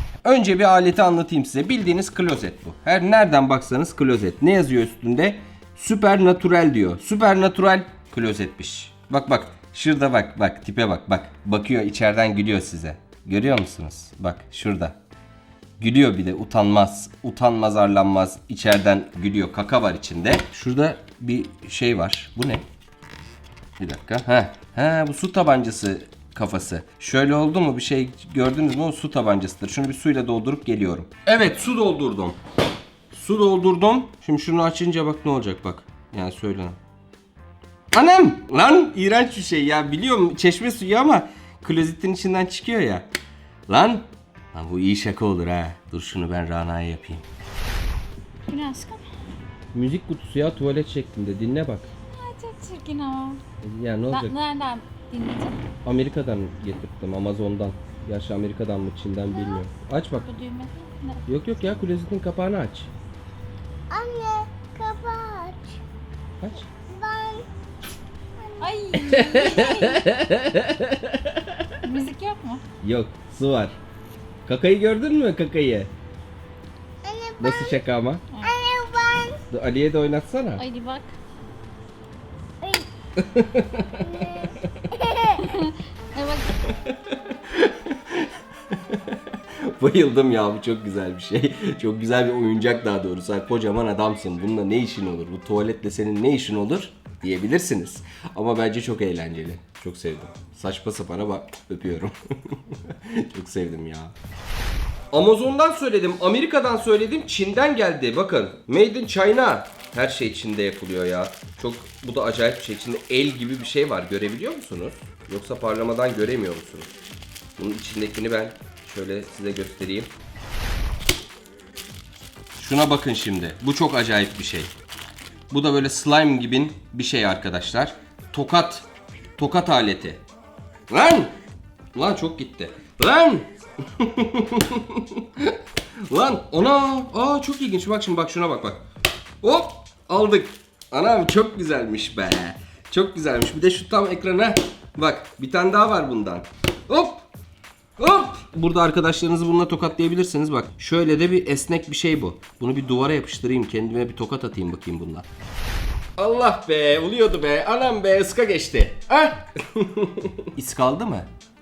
Önce bir aleti anlatayım size. Bildiğiniz klozet bu. Her nereden baksanız klozet. Ne yazıyor üstünde? Supernatural diyor. Supernatural klozetmiş. Bak bak. Şurada bak bak tipe bak bak. Bakıyor içeriden gülüyor size. Görüyor musunuz? Bak şurada. Gülüyor bir de utanmaz. Utanmaz arlanmaz. içeriden gülüyor. Kaka var içinde. Şurada bir şey var. Bu ne? Bir dakika. Ha. Ha bu su tabancası kafası. Şöyle oldu mu bir şey gördünüz mü? O su tabancasıdır. Şunu bir suyla doldurup geliyorum. Evet su doldurdum. Su doldurdum. Şimdi şunu açınca bak ne olacak bak. Yani söyle. Anam! Lan iğrenç bir şey ya. Biliyorum çeşme suyu ama klozetin içinden çıkıyor ya. Lan Lan bu iyi şaka olur ha. Dur şunu ben Rana'ya yapayım. Bu ne aşkım? Müzik kutusu ya tuvalet şeklinde dinle bak. Ay çok çirkin ama. Ya ne olacak? Ben nereden dinleyeceğim? Amerika'dan getirdim Amazon'dan. Gerçi Amerika'dan mı Çin'den bilmiyorum. Aç bak. Bu düğme. Yok yok ya klozetin kapağını aç. Anne kapat. Aç. Ben Ay. Müzik mu? Yok su var. Kakayı gördün mü kakayı? anne ben Nasıl şaka ama? anne ben Dur, Ali'ye de oynatsana. Ay bak. Ay Bayıldım ya bu çok güzel bir şey. Çok güzel bir oyuncak daha doğrusu. Sen kocaman adamsın. Bununla ne işin olur? Bu tuvaletle senin ne işin olur? Diyebilirsiniz. Ama bence çok eğlenceli. Çok sevdim. Saçma sapana bak öpüyorum. çok sevdim ya. Amazon'dan söyledim, Amerika'dan söyledim, Çin'den geldi. Bakın, Made in China. Her şey Çin'de yapılıyor ya. Çok bu da acayip bir şey. İçinde el gibi bir şey var. Görebiliyor musunuz? Yoksa parlamadan göremiyor musunuz? Bunun içindekini ben şöyle size göstereyim. Şuna bakın şimdi. Bu çok acayip bir şey. Bu da böyle slime gibi bir şey arkadaşlar. Tokat. Tokat aleti. Lan! Lan çok gitti. Lan! Lan ona aa çok ilginç bak şimdi bak şuna bak bak. Hop aldık. Anam çok güzelmiş be. Çok güzelmiş. Bir de şu tam ekrana bak bir tane daha var bundan. Hop Hop! Burada arkadaşlarınızı bununla tokatlayabilirsiniz bak. Şöyle de bir esnek bir şey bu. Bunu bir duvara yapıştırayım. Kendime bir tokat atayım bakayım bununla. Allah be oluyordu be. Anam be ıska geçti. Ah! İz kaldı mı?